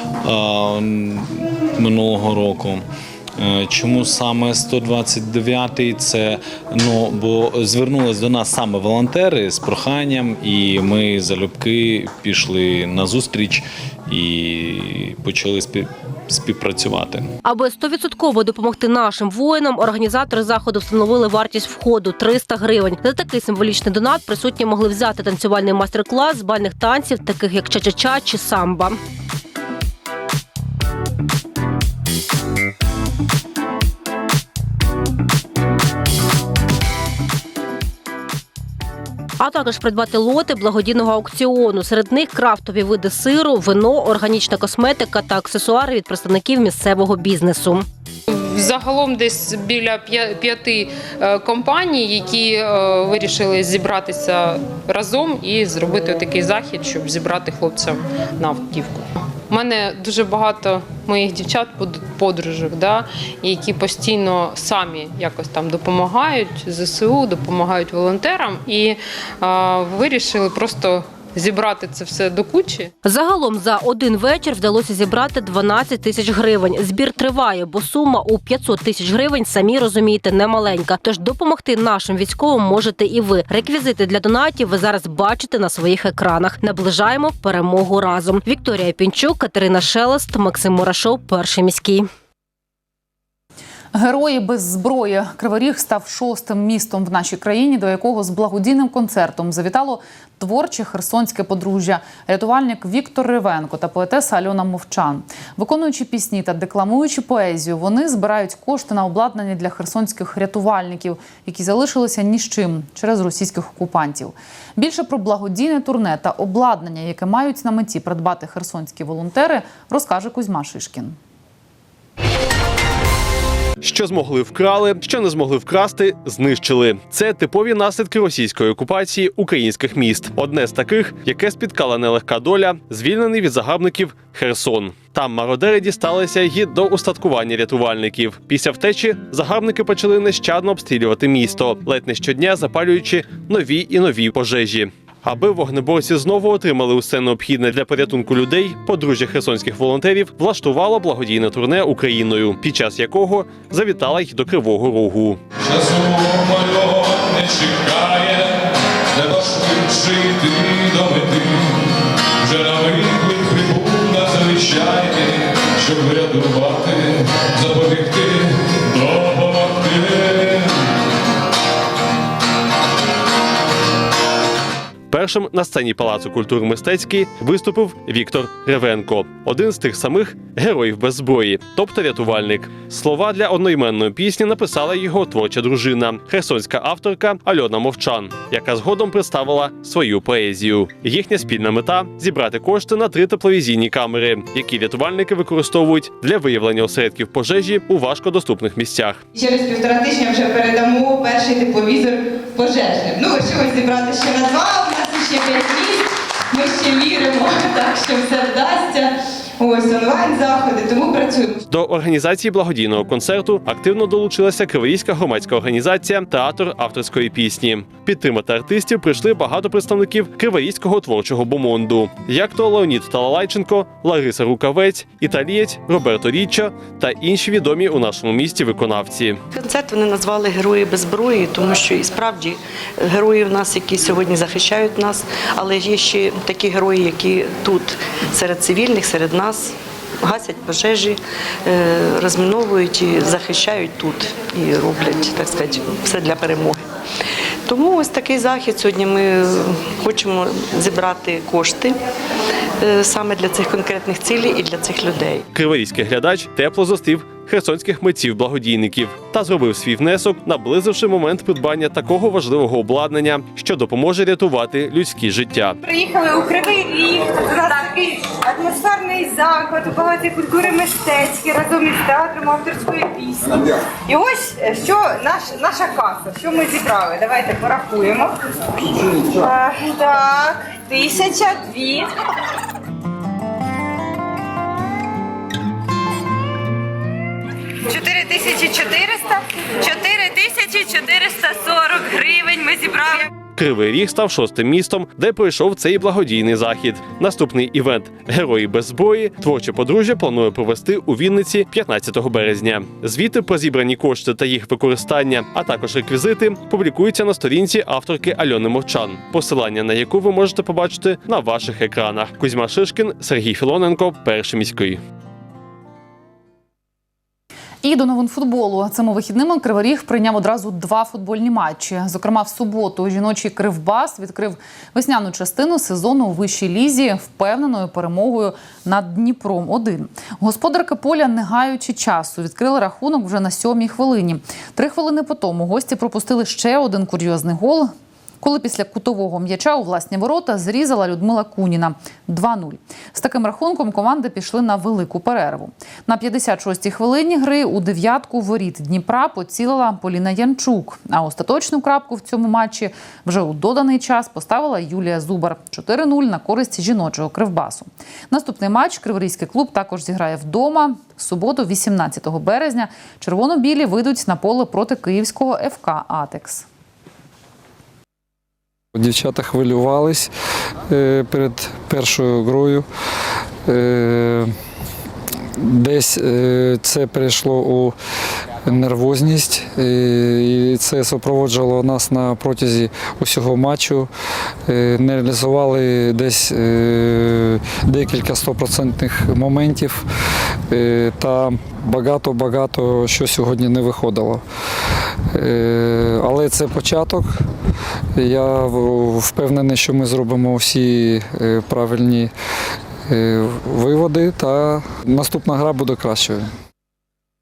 минулого року. Е, Чому саме 129-й? Це ну бо звернулись до нас саме волонтери з проханням, і ми залюбки пішли на зустріч і почали спів- співпрацювати. Аби стовідсотково допомогти нашим воїнам, організатори заходу встановили вартість входу 300 гривень. За такий символічний донат присутні могли взяти танцювальний майстер-клас з бальних танців, таких як ча-ча-ча чи самба. А також придбати лоти благодійного аукціону. Серед них крафтові види сиру, вино, органічна косметика та аксесуари від представників місцевого бізнесу. Загалом десь біля п'я- п'яти е, компаній, які е, вирішили зібратися разом і зробити такий захід, щоб зібрати хлопцям на автівку. У мене дуже багато моїх дівчат подружок, да, які постійно самі якось там допомагають ЗСУ, допомагають волонтерам. І е, вирішили просто зібрати це все до кучі. Загалом за один вечір вдалося зібрати 12 тисяч гривень. Збір триває, бо сума у 500 тисяч гривень, самі розумієте, немаленька. Тож допомогти нашим військовим можете і ви. Реквізити для донатів ви зараз бачите на своїх екранах. Наближаємо перемогу разом. Вікторія Пінчук, Катерина Шелест, Максим Мурашов, перший міський. Герої без зброї. Криворіг став шостим містом в нашій країні, до якого з благодійним концертом завітало творче херсонське подружжя, рятувальник Віктор Ривенко та поетеса Альона Мовчан. Виконуючи пісні та декламуючи поезію, вони збирають кошти на обладнання для херсонських рятувальників, які залишилися ні з чим через російських окупантів. Більше про благодійне турне та обладнання, яке мають на меті придбати херсонські волонтери, розкаже Кузьма Шишкін. Що змогли вкрали, що не змогли вкрасти, знищили. Це типові наслідки російської окупації українських міст. Одне з таких, яке спіткала нелегка доля, звільнений від загарбників Херсон. Там мародери дісталися й до устаткування рятувальників. Після втечі загарбники почали нещадно обстрілювати місто, ледь не щодня запалюючи нові і нові пожежі. Аби вогнеборці знову отримали усе необхідне для порятунку людей, подружжя херсонських волонтерів влаштувало благодійне турне Україною, під час якого завітала й до Кривого Рогу. Часу не чекає, треба мети. Вже на виклик прибув надзвичайний, щоб врятувати, запобігти Першим на сцені Палацу культури мистецький виступив Віктор Ревенко, один з тих самих героїв без зброї, тобто рятувальник. Слова для одноіменної пісні написала його творча дружина, херсонська авторка Альона Мовчан, яка згодом представила свою поезію. Їхня спільна мета зібрати кошти на три тепловізійні камери, які рятувальники використовують для виявлення осередків пожежі у важкодоступних місцях. Через півтора тижня вже передамо перший тепловізор пожежним. Ну, вирішили зібрати ще на два, ще п'ять місць. Ми ще віримо, так що все вдасться. Ось онлайн заходи, тому працюємо. До організації благодійного концерту активно долучилася Криворізька громадська організація Театр авторської пісні. Підтримати артистів прийшли багато представників Криворізького творчого бомонду, як то Леонід Талалайченко, Лариса Рукавець, італієць Роберто Річча та інші відомі у нашому місті виконавці. Концерт вони назвали Герої без зброї, тому що і справді герої в нас, які сьогодні захищають нас, але є ще такі герої, які тут серед цивільних, серед нас. Гасять пожежі, е, розміновують і захищають тут і роблять, так сказати, все для перемоги. Тому ось такий захід сьогодні ми хочемо зібрати кошти е, саме для цих конкретних цілей і для цих людей. Криворізький глядач тепло зустрів херсонських митців-благодійників та зробив свій внесок, наблизивши момент придбання такого важливого обладнання, що допоможе рятувати людські життя. Приїхали у Кривий Ріг, такий атмосферний заклад у Палаці культури мистецькій разом із театром авторської пісні. І ось е, що наш, наша каса, що ми зібрали. Давайте порахуємо. Е, так, тисяча, дві. Чотири тисячі чотириста, чотири тисячі чотириста сорок гривень ми зібрали. Кривий Ріг став шостим містом, де пройшов цей благодійний захід. Наступний івент Герої без зброї творче подружжя планує провести у Вінниці 15 березня. Звіти про зібрані кошти та їх використання, а також реквізити, публікуються на сторінці авторки Альони Мовчан, посилання на яку ви можете побачити на ваших екранах. Кузьма Шишкін, Сергій Філоненко, перший міський. І до новин футболу цими вихідними Кривий Ріг прийняв одразу два футбольні матчі. Зокрема, в суботу жіночий Кривбас відкрив весняну частину сезону у вищій лізі впевненою перемогою над Дніпром. 1 господарки поля, не гаючи часу, відкрили рахунок вже на сьомій хвилині. Три хвилини по тому гості пропустили ще один курйозний гол. Коли після кутового м'яча у власні ворота зрізала Людмила Куніна 2-0. З таким рахунком команди пішли на велику перерву. На 56-й хвилині гри у дев'ятку воріт Дніпра поцілила Поліна Янчук. А остаточну крапку в цьому матчі вже у доданий час поставила Юлія Зубар 4-0 на користь жіночого кривбасу. Наступний матч Криворізький клуб також зіграє вдома. В суботу, 18 березня, червоно-білі вийдуть на поле проти київського ФК Атекс. Дівчата хвилювались е, перед першою грою. Е, Десь е, це перейшло у нервозність, і це супроводжувало нас на протязі усього матчу. Не реалізували десь декілька стопроцентних моментів та багато-багато що сьогодні не виходило. Е, Але це початок. Я впевнений, що ми зробимо всі е, правильні е, виводи, та наступна гра буде кращою.